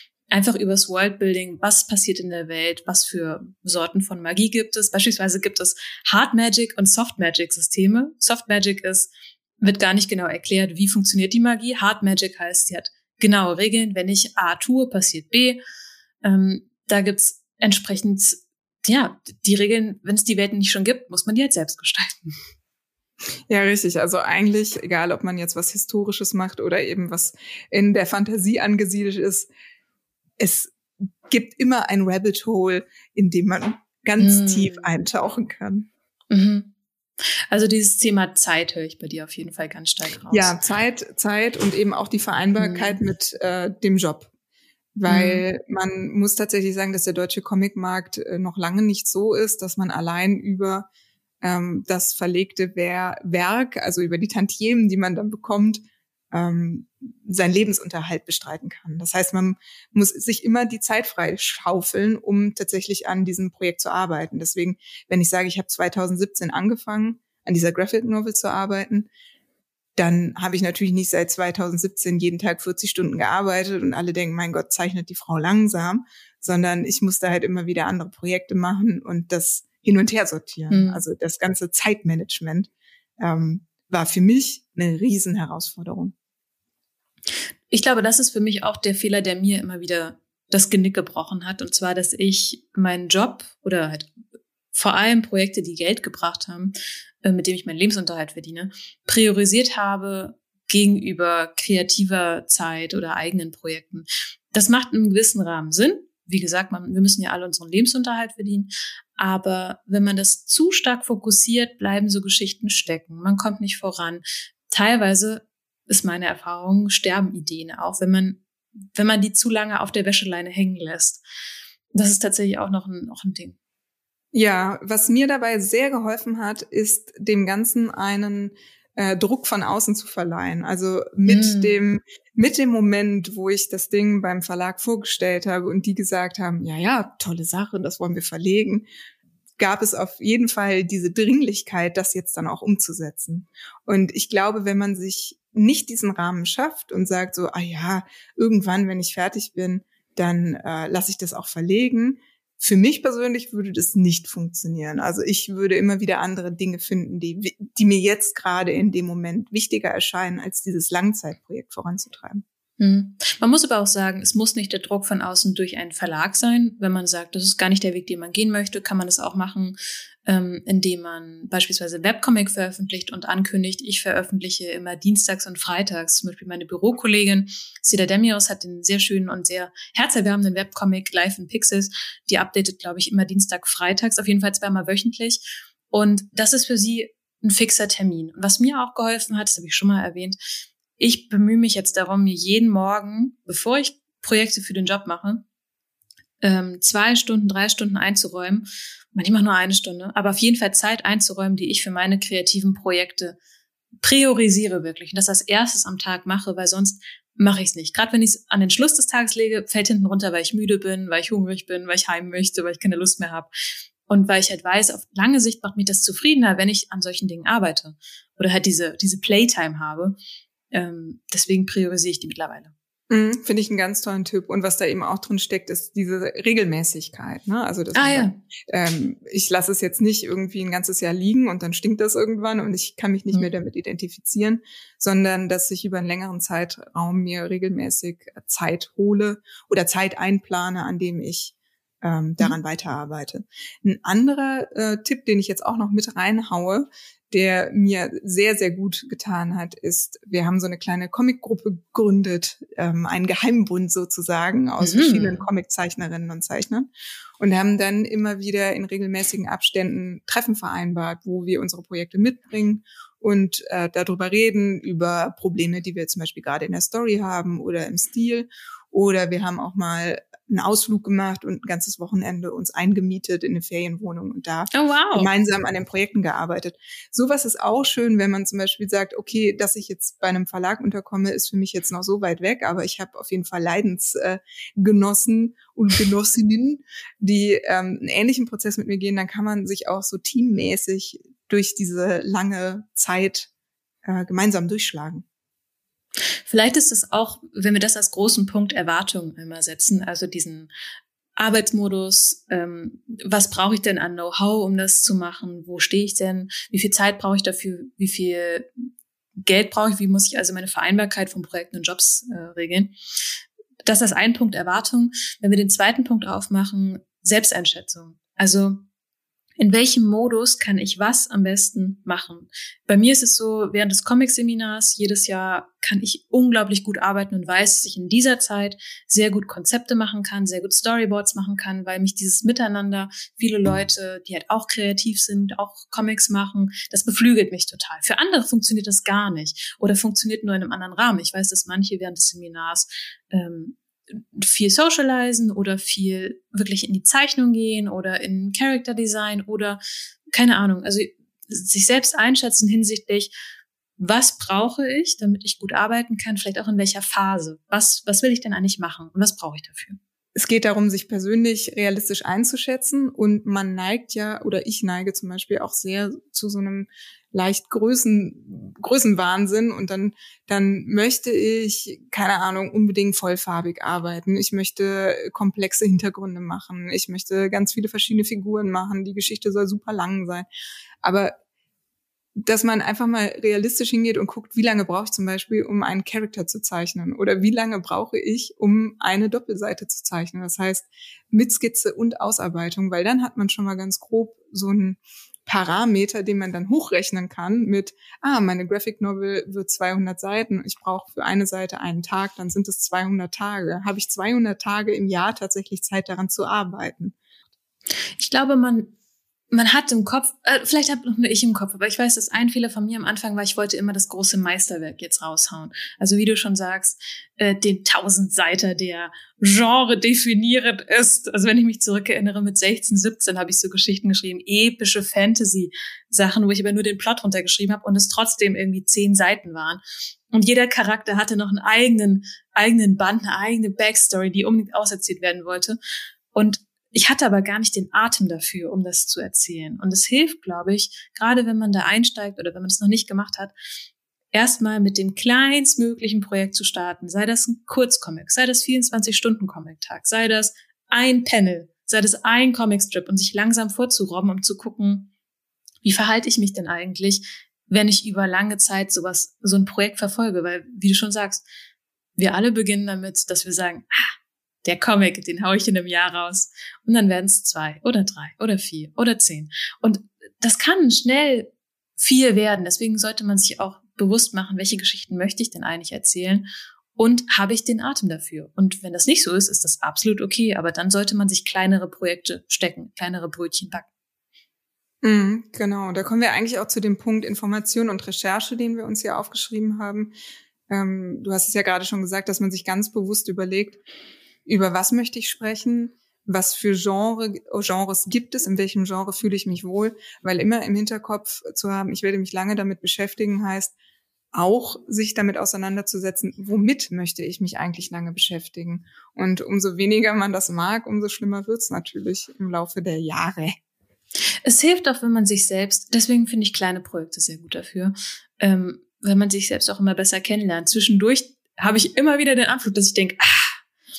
einfach übers Worldbuilding, was passiert in der Welt, was für Sorten von Magie gibt es. Beispielsweise gibt es Hard Magic und Soft Magic Systeme. Soft Magic ist, wird gar nicht genau erklärt, wie funktioniert die Magie. Hard Magic heißt, sie hat genaue Regeln. Wenn ich A tue, passiert B. Ähm, da gibt's entsprechend, ja, die Regeln, wenn es die Welt nicht schon gibt, muss man die halt selbst gestalten. Ja, richtig. Also eigentlich, egal ob man jetzt was Historisches macht oder eben was in der Fantasie angesiedelt ist, es gibt immer ein Rabbit Hole, in dem man ganz mhm. tief eintauchen kann. Mhm. Also dieses Thema Zeit höre ich bei dir auf jeden Fall ganz stark raus. Ja, Zeit, Zeit und eben auch die Vereinbarkeit mhm. mit äh, dem Job. Weil mhm. man muss tatsächlich sagen, dass der deutsche Comicmarkt äh, noch lange nicht so ist, dass man allein über ähm, das verlegte Werk, also über die Tantiemen, die man dann bekommt, ähm, seinen Lebensunterhalt bestreiten kann. Das heißt, man muss sich immer die Zeit freischaufeln, um tatsächlich an diesem Projekt zu arbeiten. Deswegen, wenn ich sage, ich habe 2017 angefangen, an dieser Graphic Novel zu arbeiten, dann habe ich natürlich nicht seit 2017 jeden Tag 40 Stunden gearbeitet und alle denken, mein Gott, zeichnet die Frau langsam, sondern ich musste halt immer wieder andere Projekte machen und das hin und her sortieren. Mhm. Also das ganze Zeitmanagement ähm, war für mich eine Riesenherausforderung. Ich glaube, das ist für mich auch der Fehler, der mir immer wieder das Genick gebrochen hat. Und zwar, dass ich meinen Job oder halt vor allem Projekte, die Geld gebracht haben, äh, mit dem ich meinen Lebensunterhalt verdiene, priorisiert habe gegenüber kreativer Zeit oder eigenen Projekten. Das macht in gewissen Rahmen Sinn. Wie gesagt, man, wir müssen ja alle unseren Lebensunterhalt verdienen. Aber wenn man das zu stark fokussiert, bleiben so Geschichten stecken. Man kommt nicht voran. Teilweise ist meine Erfahrung, sterben Ideen auch, wenn man, wenn man die zu lange auf der Wäscheleine hängen lässt. Das ist tatsächlich auch noch ein, noch ein Ding. Ja, was mir dabei sehr geholfen hat, ist dem Ganzen einen äh, Druck von außen zu verleihen. Also mit mm. dem mit dem Moment, wo ich das Ding beim Verlag vorgestellt habe und die gesagt haben, ja, ja, tolle Sache, das wollen wir verlegen, gab es auf jeden Fall diese Dringlichkeit, das jetzt dann auch umzusetzen. Und ich glaube, wenn man sich nicht diesen Rahmen schafft und sagt so, ah ja, irgendwann, wenn ich fertig bin, dann äh, lasse ich das auch verlegen. Für mich persönlich würde das nicht funktionieren. Also ich würde immer wieder andere Dinge finden, die, die mir jetzt gerade in dem Moment wichtiger erscheinen, als dieses Langzeitprojekt voranzutreiben. Mhm. Man muss aber auch sagen, es muss nicht der Druck von außen durch einen Verlag sein. Wenn man sagt, das ist gar nicht der Weg, den man gehen möchte, kann man das auch machen, ähm, indem man beispielsweise Webcomic veröffentlicht und ankündigt, ich veröffentliche immer dienstags und freitags. Zum Beispiel meine Bürokollegin Sida Demios hat den sehr schönen und sehr herzerwärmenden Webcomic Live in Pixels. Die updatet, glaube ich, immer Dienstag, freitags, auf jeden Fall zweimal wöchentlich. Und das ist für sie ein fixer Termin. Was mir auch geholfen hat, das habe ich schon mal erwähnt, ich bemühe mich jetzt darum, mir jeden Morgen, bevor ich Projekte für den Job mache, ähm, zwei Stunden, drei Stunden einzuräumen. Manchmal nur eine Stunde, aber auf jeden Fall Zeit einzuräumen, die ich für meine kreativen Projekte priorisiere wirklich. Und das als erstes am Tag mache, weil sonst mache ich es nicht. Gerade wenn ich es an den Schluss des Tages lege, fällt hinten runter, weil ich müde bin, weil ich hungrig bin, weil ich heim möchte, weil ich keine Lust mehr habe. Und weil ich halt weiß, auf lange Sicht macht mich das zufriedener, wenn ich an solchen Dingen arbeite. Oder halt diese, diese Playtime habe. Ähm, deswegen priorisiere ich die mittlerweile. Mhm, Finde ich einen ganz tollen Typ. Und was da eben auch drin steckt, ist diese Regelmäßigkeit. Ne? Also das ah, ja. ähm, ich lasse es jetzt nicht irgendwie ein ganzes Jahr liegen und dann stinkt das irgendwann und ich kann mich nicht mhm. mehr damit identifizieren, sondern dass ich über einen längeren Zeitraum mir regelmäßig Zeit hole oder Zeit einplane, an dem ich ähm, mhm. daran mhm. weiterarbeite. Ein anderer äh, Tipp, den ich jetzt auch noch mit reinhaue, der mir sehr, sehr gut getan hat, ist, wir haben so eine kleine Comicgruppe gegründet, ähm, einen Geheimbund sozusagen aus mhm. verschiedenen Comiczeichnerinnen und Zeichnern und haben dann immer wieder in regelmäßigen Abständen Treffen vereinbart, wo wir unsere Projekte mitbringen und äh, darüber reden, über Probleme, die wir zum Beispiel gerade in der Story haben oder im Stil. Oder wir haben auch mal einen Ausflug gemacht und ein ganzes Wochenende uns eingemietet in eine Ferienwohnung und da oh, wow. gemeinsam an den Projekten gearbeitet. Sowas ist auch schön, wenn man zum Beispiel sagt, okay, dass ich jetzt bei einem Verlag unterkomme, ist für mich jetzt noch so weit weg, aber ich habe auf jeden Fall Leidensgenossen äh, und Genossinnen, die ähm, einen ähnlichen Prozess mit mir gehen, dann kann man sich auch so teammäßig durch diese lange Zeit äh, gemeinsam durchschlagen. Vielleicht ist es auch, wenn wir das als großen Punkt Erwartungen immer setzen, also diesen Arbeitsmodus, ähm, was brauche ich denn an Know-how, um das zu machen? Wo stehe ich denn? Wie viel Zeit brauche ich dafür? Wie viel Geld brauche ich? Wie muss ich also meine Vereinbarkeit von Projekten und Jobs äh, regeln? Das ist ein Punkt Erwartung. Wenn wir den zweiten Punkt aufmachen, Selbsteinschätzung. Also in welchem Modus kann ich was am besten machen. Bei mir ist es so, während des Comic-Seminars jedes Jahr kann ich unglaublich gut arbeiten und weiß, dass ich in dieser Zeit sehr gut Konzepte machen kann, sehr gut Storyboards machen kann, weil mich dieses Miteinander, viele Leute, die halt auch kreativ sind, auch Comics machen, das beflügelt mich total. Für andere funktioniert das gar nicht oder funktioniert nur in einem anderen Rahmen. Ich weiß, dass manche während des Seminars ähm, viel socialisen oder viel wirklich in die Zeichnung gehen oder in Character Design oder keine Ahnung, also sich selbst einschätzen hinsichtlich, was brauche ich, damit ich gut arbeiten kann, vielleicht auch in welcher Phase. Was, was will ich denn eigentlich machen und was brauche ich dafür? Es geht darum, sich persönlich realistisch einzuschätzen und man neigt ja, oder ich neige zum Beispiel auch sehr zu so einem leicht Größen, Größenwahnsinn und dann, dann möchte ich, keine Ahnung, unbedingt vollfarbig arbeiten. Ich möchte komplexe Hintergründe machen. Ich möchte ganz viele verschiedene Figuren machen. Die Geschichte soll super lang sein. Aber dass man einfach mal realistisch hingeht und guckt, wie lange brauche ich zum Beispiel, um einen Charakter zu zeichnen oder wie lange brauche ich, um eine Doppelseite zu zeichnen. Das heißt, mit Skizze und Ausarbeitung, weil dann hat man schon mal ganz grob so ein Parameter, den man dann hochrechnen kann mit, ah, meine Graphic Novel wird 200 Seiten, ich brauche für eine Seite einen Tag, dann sind es 200 Tage. Habe ich 200 Tage im Jahr tatsächlich Zeit daran zu arbeiten? Ich glaube, man man hat im Kopf, äh, vielleicht habe noch nur ich im Kopf, aber ich weiß, dass ein Fehler von mir am Anfang war, ich wollte immer das große Meisterwerk jetzt raushauen. Also wie du schon sagst, äh, den Tausendseiter, der Genre definierend ist. Also wenn ich mich zurückerinnere, mit 16, 17 habe ich so Geschichten geschrieben, epische Fantasy-Sachen, wo ich aber nur den Plot runtergeschrieben habe und es trotzdem irgendwie zehn Seiten waren. Und jeder Charakter hatte noch einen eigenen, eigenen Band, eine eigene Backstory, die unbedingt auserzählt werden wollte. Und ich hatte aber gar nicht den Atem dafür, um das zu erzählen. Und es hilft, glaube ich, gerade wenn man da einsteigt oder wenn man es noch nicht gemacht hat, erstmal mit dem kleinstmöglichen Projekt zu starten. Sei das ein Kurzcomic, sei das 24-Stunden-Comic-Tag, sei das ein Panel, sei das ein Comicstrip und sich langsam vorzurobben, um zu gucken, wie verhalte ich mich denn eigentlich, wenn ich über lange Zeit sowas, so ein Projekt verfolge? Weil, wie du schon sagst, wir alle beginnen damit, dass wir sagen, ah, der Comic, den hau ich in einem Jahr raus. Und dann werden es zwei oder drei oder vier oder zehn. Und das kann schnell viel werden. Deswegen sollte man sich auch bewusst machen, welche Geschichten möchte ich denn eigentlich erzählen und habe ich den Atem dafür. Und wenn das nicht so ist, ist das absolut okay. Aber dann sollte man sich kleinere Projekte stecken, kleinere Brötchen backen. Mhm, genau, da kommen wir eigentlich auch zu dem Punkt Information und Recherche, den wir uns hier aufgeschrieben haben. Ähm, du hast es ja gerade schon gesagt, dass man sich ganz bewusst überlegt, über was möchte ich sprechen, was für Genre, Genres gibt es, in welchem Genre fühle ich mich wohl, weil immer im Hinterkopf zu haben, ich werde mich lange damit beschäftigen, heißt auch sich damit auseinanderzusetzen, womit möchte ich mich eigentlich lange beschäftigen. Und umso weniger man das mag, umso schlimmer wird's natürlich im Laufe der Jahre. Es hilft auch, wenn man sich selbst, deswegen finde ich kleine Projekte sehr gut dafür, ähm, wenn man sich selbst auch immer besser kennenlernt. Zwischendurch habe ich immer wieder den Anflug, dass ich denke, ah,